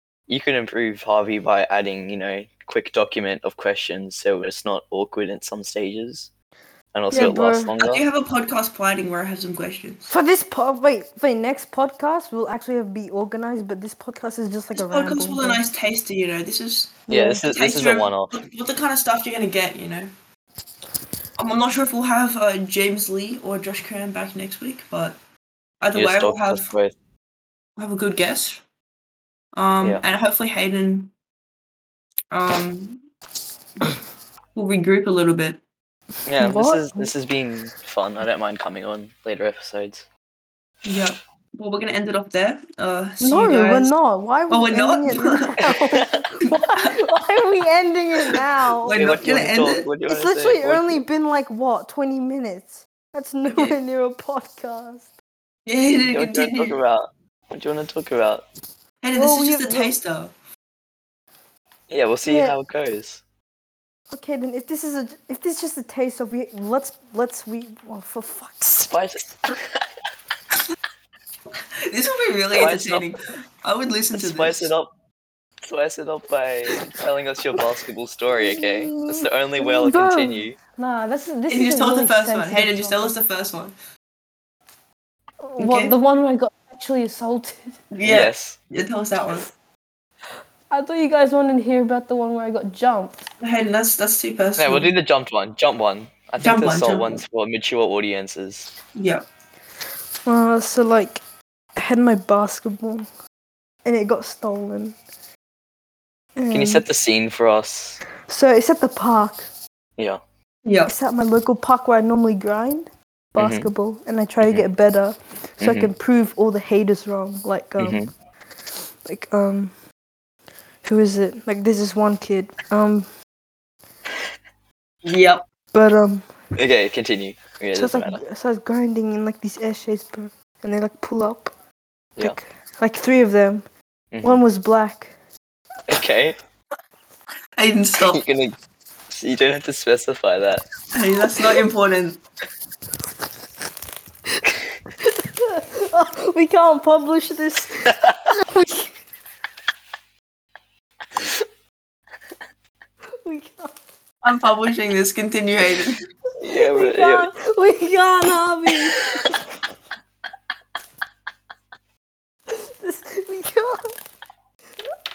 you could improve Harvey by adding you know quick document of questions so it's not awkward at some stages, and also Yeah, it lasts bro. I do longer. have a podcast planning where I have some questions. For this pod, wait, wait. Next podcast will actually have be organized, but this podcast is just like This a random. podcast was a nice taster, you know. This is Yeah, this is this taster is a of one-off. What, what the kind of stuff you're gonna get, you know. I'm, I'm not sure if we'll have uh, James Lee or Josh Curran back next week, but either You way, just we'll talk us have both. we'll have a good guest. Um, Yeah. and hopefully Hayden, um, will regroup a little bit. Yeah, What? this is this has been fun. I don't mind coming on later episodes. Yeah. Well, we're gonna end it off there. Uh, see No, you guys. we're not. Why are we Oh, we're not? ending it now? why, why are we ending it now? We're Hey, not what do you gonna wanna end talk- it. what do you it's wanna say? literally What- only been like what twenty minutes. That's nowhere near a podcast. Yeah, Hayden, What do you want to talk continue. about? What do you want to talk about? Hayden, Well, this we is just a have- taster. Yeah, we'll see Yeah. how it goes. Okay, then if this is a if this is just a taste of we let's let's we well, for fuck's sake. Spice it. This will be really Spice it up. entertaining. I would listen to Spice this. it up. Spice it up by telling us your basketball story, okay? That's the only way I'll Bro. continue. Nah, this is this You is just a told the really first one. sensitive Hayden, just tell us topic. the first one. What okay. the one where I got actually assaulted. Yeah, Yes. yeah tell us that one. I thought you guys wanted to hear about the one where I got jumped. Hayden, that's that's too personal. No, we'll do the jumped one. Jump one. I think Jump the one, salt jump one's for mature audiences. Yeah. Uh, so like, I had my basketball, and it got stolen. Can you And- Mm. set the scene for us? So it's at the park. Yeah. Yeah. It's at my local park where I normally grind Mm-hmm. basketball, and I try to get better so I Mhm. can prove all the haters wrong. Like, um, Mm-hmm. Mhm. like um, who is it? Like, this is one kid. Um, Yep. but um, Okay, continue. Okay, it so it's doesn't like matter. so it's grinding in like these S shapes, bro, and they like pull up. Yeah. Like, like three of them. Mhm. One was black. Okay, I didn't stop. you're gonna. so You don't have to specify that. Hey, that's not important. we can't publish this. we can't. I'm publishing this. Continue, Hayden. Yeah, We but, yeah, can't. We can't, Harvey. This- we can't.